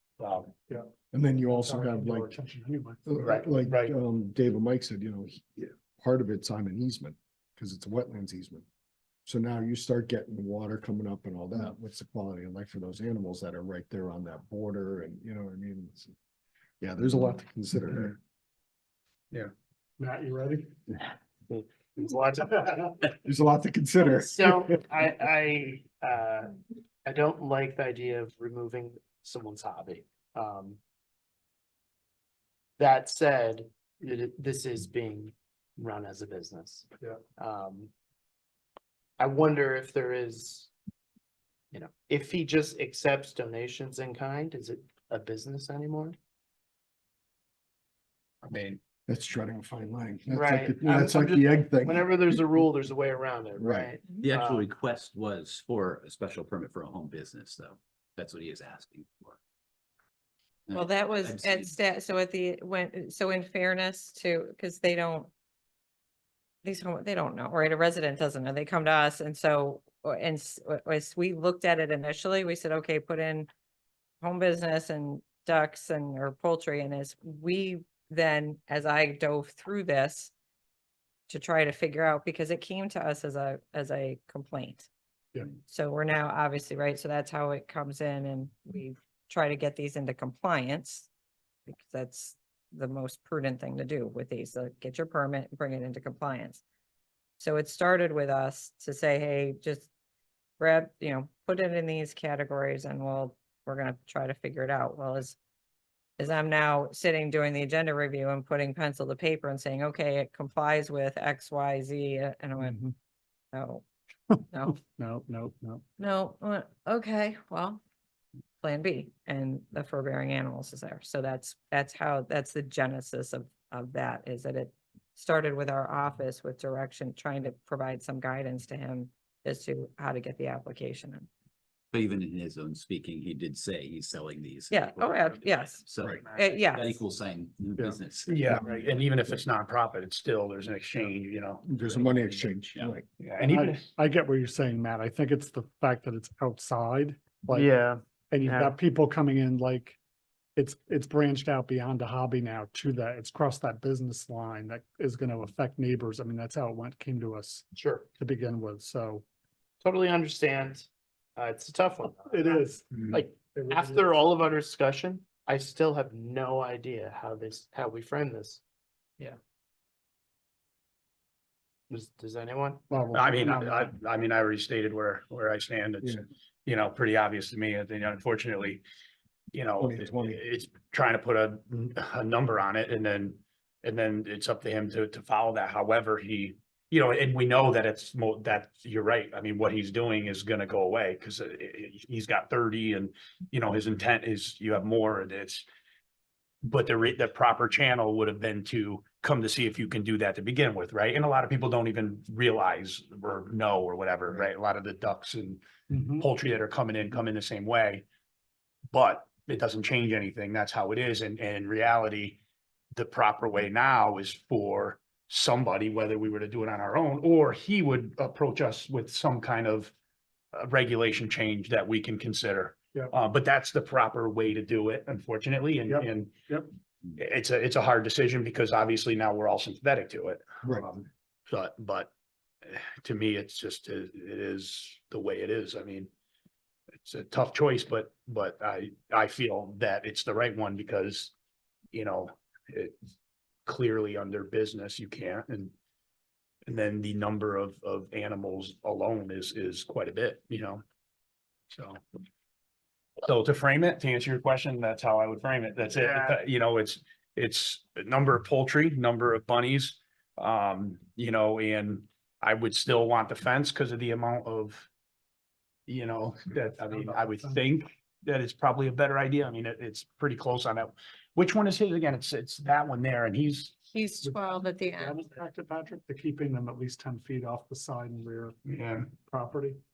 Um, And then you also Sorry, have your like, attention to you, but- uh, Right, like, right. um, Dave and Mike said, you know, he- part of it's on an easement, because it's a wetlands easement. So now you start getting water coming up and all that, Mm-hmm. what's the quality of life for those animals that are right there on that border and, you know what I mean? It's- Yeah, there's a lot to consider there. Mm-hmm. Matt, you ready? there's lots of- There's a lot to consider. So I, I, uh, I don't like the idea of removing someone's hobby. Um. That said, it, it- this is being run as a business. Yeah. Um. I wonder if there is. You know, if he just accepts donations in kind, is it a business anymore? I mean, That's treading a fine line. That's like Right. the- I'm- That's I'm like just- the egg thing. Whenever there's a rule, there's a way around it, Right. right? The Um, actual Uh, request was for a special permit for a home business, though. That's what he is asking for. Uh, Well, that was Absolutely. at stat, so at the, when, so in fairness to, because they don't. These, home- they don't know, right? A resident doesn't know. They come to us and so, uh, and s- uh, as we looked at it initially, we said, okay, put in. Home business and ducks and or poultry and as we then, as I dove through this. To try to figure out, because it came to us as a, as a complaint. Yeah. So we're now obviously, right? So that's how it comes in and we try to get these into compliance. Because that's the most prudent thing to do with these, uh, get your permit, bring it into compliance. So it started with us to say, hey, just grab, you know, put it in these categories and we'll, we're gonna try to figure it out. Well, as as I'm now sitting doing the agenda review and putting pencil to paper and saying, okay, it complies with X, Y, Z, uh, and I went, no, no. Mm-hmm. no, no, no. No, I went, okay, well, plan B and the forbearing animals is there. So that's, that's how, that's the genesis of, of that is that it started with our office with direction, trying to provide some guidance to him as to how to get the application in. But even in his own speaking, he did say he's selling these. Yeah, oh, yeah, yes. So Right. Uh, yeah. that equals saying new Yeah. business. Yeah, right, and even if it's nonprofit, it's still, there's an exchange, you know. There's a money exchange, Yeah. right? Yeah, And even, if- I get what you're saying, Matt. I think it's the fact that it's outside, like, and you've yeah. got people coming in like, it's, it's branched out beyond a hobby now to that. It's crossed that business line that is going to affect neighbors. I mean, that's how it went, came to us Sure, to begin with, so. totally understand. Uh, it's a tough one. It is. Like, It really After is. all of our discussion, I still have no idea how this, how we frame this. Yeah. Does, does anyone? Well, I mean, no, I, I- I mean, I already stated where, where I stand. It's, Yeah. you know, pretty obvious to me. I think unfortunately, you know, Twenty to it- twenty. it's trying to put a, a number on it and then, and then it's up to him to, to follow that. However, he, you know, and we know that it's more, that you're right. I mean, what he's doing is gonna go away because he's got thirty and, you know, his intent is you have more and it's, but the re- the proper channel would have been to come to see if you can do that to begin with, right? And a lot of people don't even realize or know or whatever, right? A lot of the ducks and Mhm. poultry that are coming in come in the same way. But it doesn't change anything. That's how it is. And, and in reality, the proper way now is for somebody, whether we were to do it on our own, or he would approach us with some kind of uh, regulation change that we can consider. Yep. Uh, but that's the proper way to do it, unfortunately, and, Yep, and yep. it's a, it's a hard decision because obviously now we're all sympathetic to it. Right. Um, But, but eh, to me, it's just, it it is the way it is. I mean, it's a tough choice, but, but I, I feel that it's the right one because, you know, it clearly under business, you can't and and then the number of, of animals alone is, is quite a bit, you know? So. So to frame it, to answer your question, that's how I would frame it. That's it. Yeah. You know, it's, it's a number of poultry, number of bunnies. Um, you know, and I would still want the fence because of the amount of, you know, that, I mean, I would think that it's probably a better idea. I mean, it, it's pretty close on that. Which one is his again? It's, it's that one there and he's, He's Would- twelve at the That was Dr. Patrick, the keeping them at least ten feet off the side and rear yeah. property